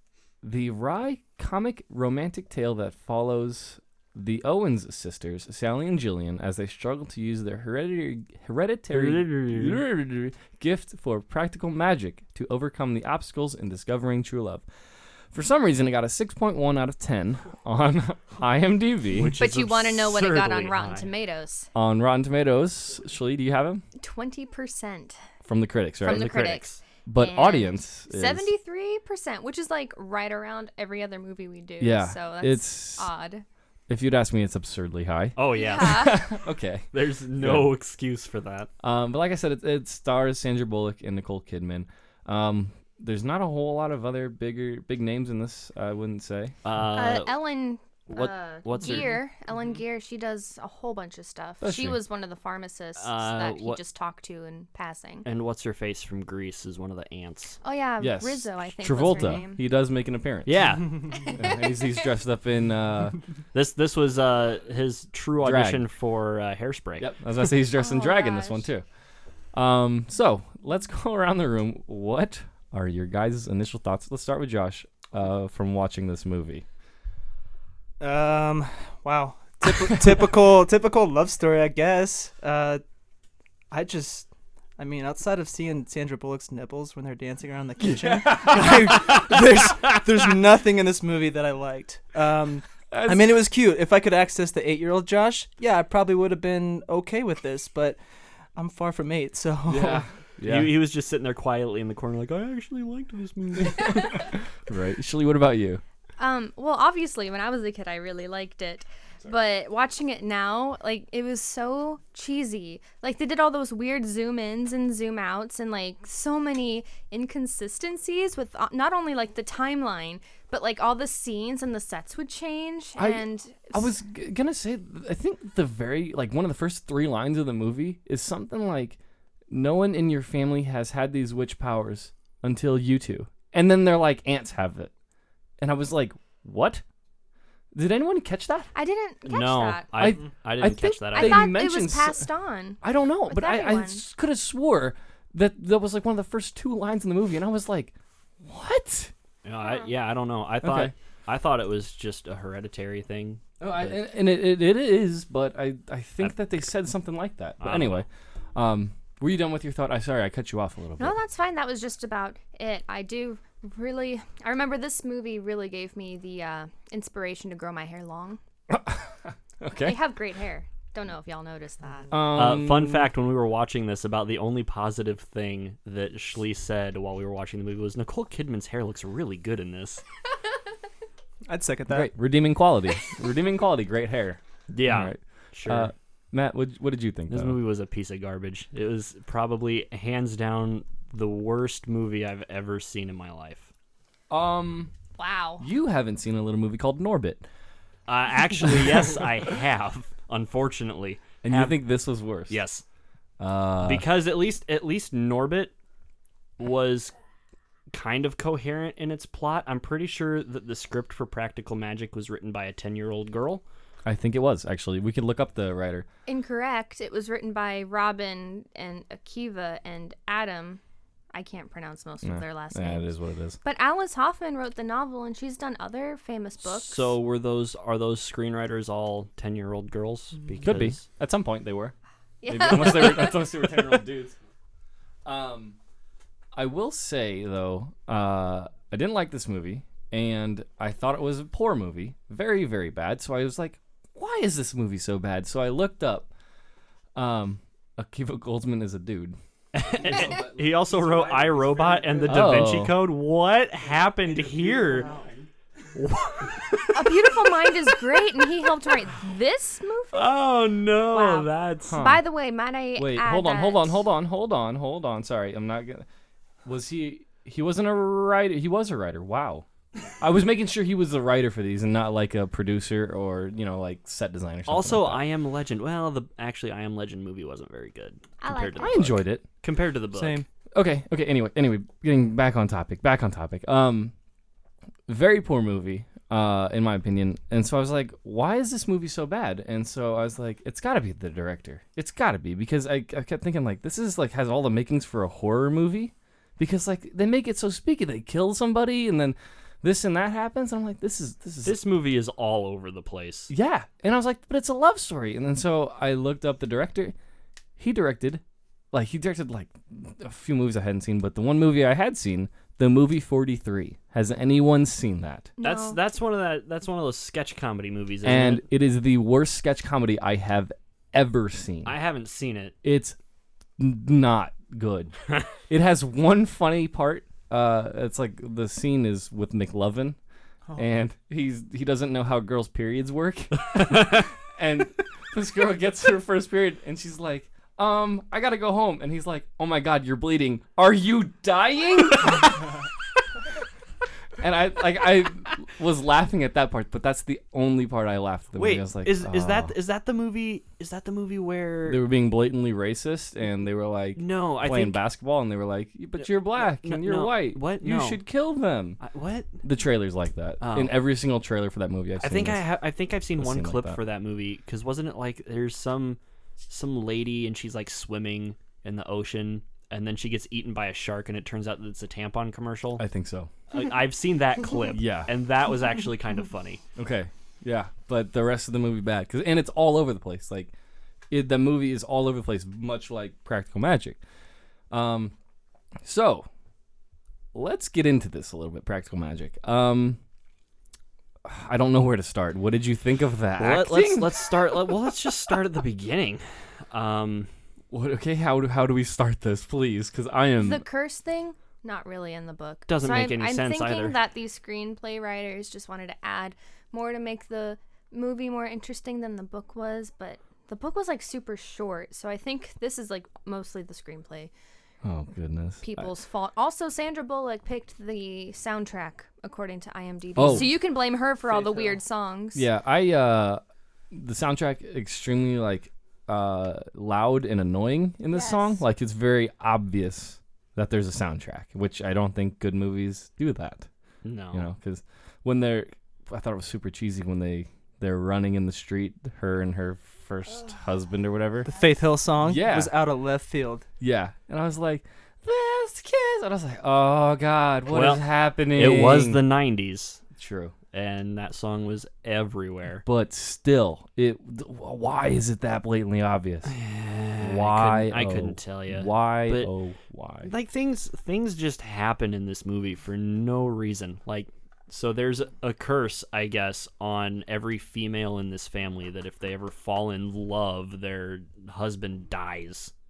the wry comic romantic tale that follows the Owens sisters, Sally and Jillian, as they struggle to use their hereditary hereditary gift for practical magic to overcome the obstacles in discovering true love. For some reason, it got a 6.1 out of 10 on IMDb. which But is you want to know what it got on absurdly Rotten high. Tomatoes? on Rotten Tomatoes, Shlee, do you have him? Twenty percent From the critics, right? from the, critics. but And audience is- Seventy-three percent, which is like right around every other movie we do. Yeah, so that's it's- odd. If you'd ask me, it's absurdly high. Oh yeah, Okay. there's no excuse for that. Um, but like I said, it, it stars Sandra Bullock and Nicole Kidman. Um, there's not a whole lot of other bigger big names in this. I wouldn't say. Uh, Uh, Ellen. what- uh, what's her- Gear? Ellen Gear. She does a whole bunch of stuff. Does she, she? was one of the pharmacists Uh, that he what- just talked to in passing. and what's her face from Greece is one of the ants. Oh yeah, yes, Rizzo. I think Travolta. Was her name. He does make an appearance. Yeah, Yeah, he's, he's dressed up in. Uh, This this was uh, his true Drag. audition for uh, Hairspray. yep, I was gonna say he's dressed in Oh, drag in this gosh. one too. Um, so let's go around the room. What are your guys' initial thoughts? Let's start with Josh uh, from watching this movie. Um, wow. Typ- typical, typical love story, I guess. Uh, I just, I mean, outside of seeing Sandra Bullock's nipples when they're dancing around the kitchen, like, there's there's nothing in this movie that I liked. Um, I mean, it was cute. If I could access the eight-year-old Josh, yeah, I probably would have been okay with this, but I'm far from eight, so Yeah. He, he was just sitting there quietly in the corner, like I actually liked this movie. right. Shirley, what about you? Um, well, obviously, when I was a kid, I really liked it. But watching it now, like it was so cheesy. Like they did all those weird zoom ins and zoom outs and like so many inconsistencies with uh, not only like the timeline, but like all the scenes and the sets would change I- and I was g- gonna say, th- I think the very like one of the first three lines of the movie is something like, "No one in your family has had these witch powers until you two, and then they're like ants have it, and I was like, "What? Did anyone catch that?" I didn't catch no, that. I, I didn't catch think that. I they either. thought it mentioned was so- passed on. I don't know, with but I, I everyone. could have swore that that was like one of the first two lines in the movie, and I was like, "What?" No, I- yeah, I don't know. I thought Okay. I thought it was just a hereditary thing. Oh, I, but- and and it, it, it is, but I, I think that they said something like that. But I don't anyway, um, were you done with your thought? I sorry, I cut you off a little bit. No, that's fine. That was just about it. I do really. I remember this movie really gave me the uh, inspiration to grow my hair long. I okay. Um, have great hair. Don't know if y'all noticed that. uh, fun fact: When we were watching this, about the only positive thing that Schlee said while we were watching the movie was Nicole Kidman's hair looks really good in this. I'd second that. Great redeeming quality, redeeming quality. Great hair. Yeah, All right. sure. Uh, Matt, what what did you think? This though? movie was a piece of garbage. It was probably hands down the worst movie I've ever seen in my life. Um, Wow. you haven't seen a little movie called Norbit, Uh, actually, yes, I have. Unfortunately, and you Have- think this was worse? yes, Uh, because at least at least Norbit was kind of coherent in its plot. I'm pretty sure that the script for Practical Magic was written by a ten year old girl. I think it was actually. We could look up the writer. Incorrect. It was written by Robin and Akiva and Adam. I can't pronounce most of their last Yeah, it names. is what it is. But Alice Hoffman wrote the novel, and she's done other famous books. So were those are those screenwriters all ten year old girls? Because Could be. At some point, they were. Yeah. Maybe, unless they were unless they were ten year old dudes. Um, I will say though, uh, I didn't like this movie, and I thought it was a poor movie, very very bad. So I was like, why is this movie so bad? So I looked up. Um, Akiva Goldsman is a dude. He also wrote I Robot and the Da Vinci Oh. Code. What happened here? a Beautiful Mind is great, and he helped write this movie. Oh no, Wow. that's By the way, might I Wait, add hold on, hold Ah, that- on, hold on, hold on, hold on. Sorry, I'm not gonna. Was he? He wasn't a writer. He was a writer. Wow. I was making sure he was the writer for these and not like a producer or you know like set designer. also like I Am Legend. Well, the actually I Am Legend movie wasn't very good I compared to like it. the that. I book. enjoyed it. compared to the book. Same. Okay, okay. Anyway, anyway, getting back on topic. Back on topic. Um, very poor movie, uh, in my opinion. And so I was like, why is this movie so bad? And so I was like, it's got to be the director. It's got to be because I, I kept thinking like, this is like has all the makings for a horror movie, because like they make it so spooky. They kill somebody and then this and that happens. And I'm like, this is this is This movie is all over the place. yeah. And I was like, but it's a love story. And then so I looked up the director. He directed, like, he directed like a few movies I hadn't seen, but the one movie I had seen, the movie 43. Has anyone seen that? That's No. that's one of that that's one of those sketch comedy movies. Isn't And it? it is the worst sketch comedy I have ever seen. I haven't seen it. It's n- not good. it has one funny part. Uh, it's like the scene is with McLovin, Oh. and he's he doesn't know how girls' periods work, and this girl gets her first period, and she's like. Um, I gotta go home, and he's like, "Oh my God, you're bleeding! Are you dying?" and I like I was laughing at that part, but that's the only part I laughed. At the movie. Wait, I was like, is is that "Oh." is that the movie? Is that the movie where? they were being blatantly racist, and they were like, no, I playing think. Uh, basketball and they were like, "But you're black no, and you're no, white. what? You No. should kill them." I- what? The trailers like that Oh. in every single trailer for that movie. I've I seen think I this. have. I think I've seen I've one seen like clip that. for that movie because wasn't it like there's some some lady and she's like swimming in the ocean and then she gets eaten by a shark and it turns out that it's a tampon commercial. I think so. I, I've seen that clip. Yeah. and that was actually kind of funny. Okay, yeah, but the rest of the movie bad 'Cause- and it's all over the place. Like, it, the movie is all over the place, much like Practical Magic. Um, so let's get into this a little bit. Practical Magic. Um. I don't know where to start. What did you think of that? Let, acting? let's let's start. Let, well, let's just start at the beginning. Um, What, okay, how do, how do we start this, please? Because I am the curse thing not really in the book Mm. Doesn't So make I'm, any I'm sense thinking either. that these screenplay writers just wanted to add more to make the movie more interesting than the book was, but the book was like super short, so I think this is like mostly the screenplay Oh goodness. people's fault. Also, Sandra Bullock picked the soundtrack according to IMDb, Oh. so you can blame her for all the weird songs. Yeah, I uh the soundtrack extremely like uh loud and annoying in this song. Like it's very obvious that there's a soundtrack, which I don't think good movies do that. No. You know, cuz when they're I thought it was super cheesy when they they're running in the street her and her first husband or whatever. The Faith Hill song Yeah. was out of left field. Yeah. And I was like this kiss and I was like, "Oh god, what is Well, happening?" It was the 90s. True. And that song was everywhere. but still, it th- why is it that blatantly obvious? Why I oh, couldn't tell ya. Why But- oh why? Like things things just happen in this movie for no reason. Like so there's a curse, I guess, on every female in this family that if they ever fall in love, their husband dies.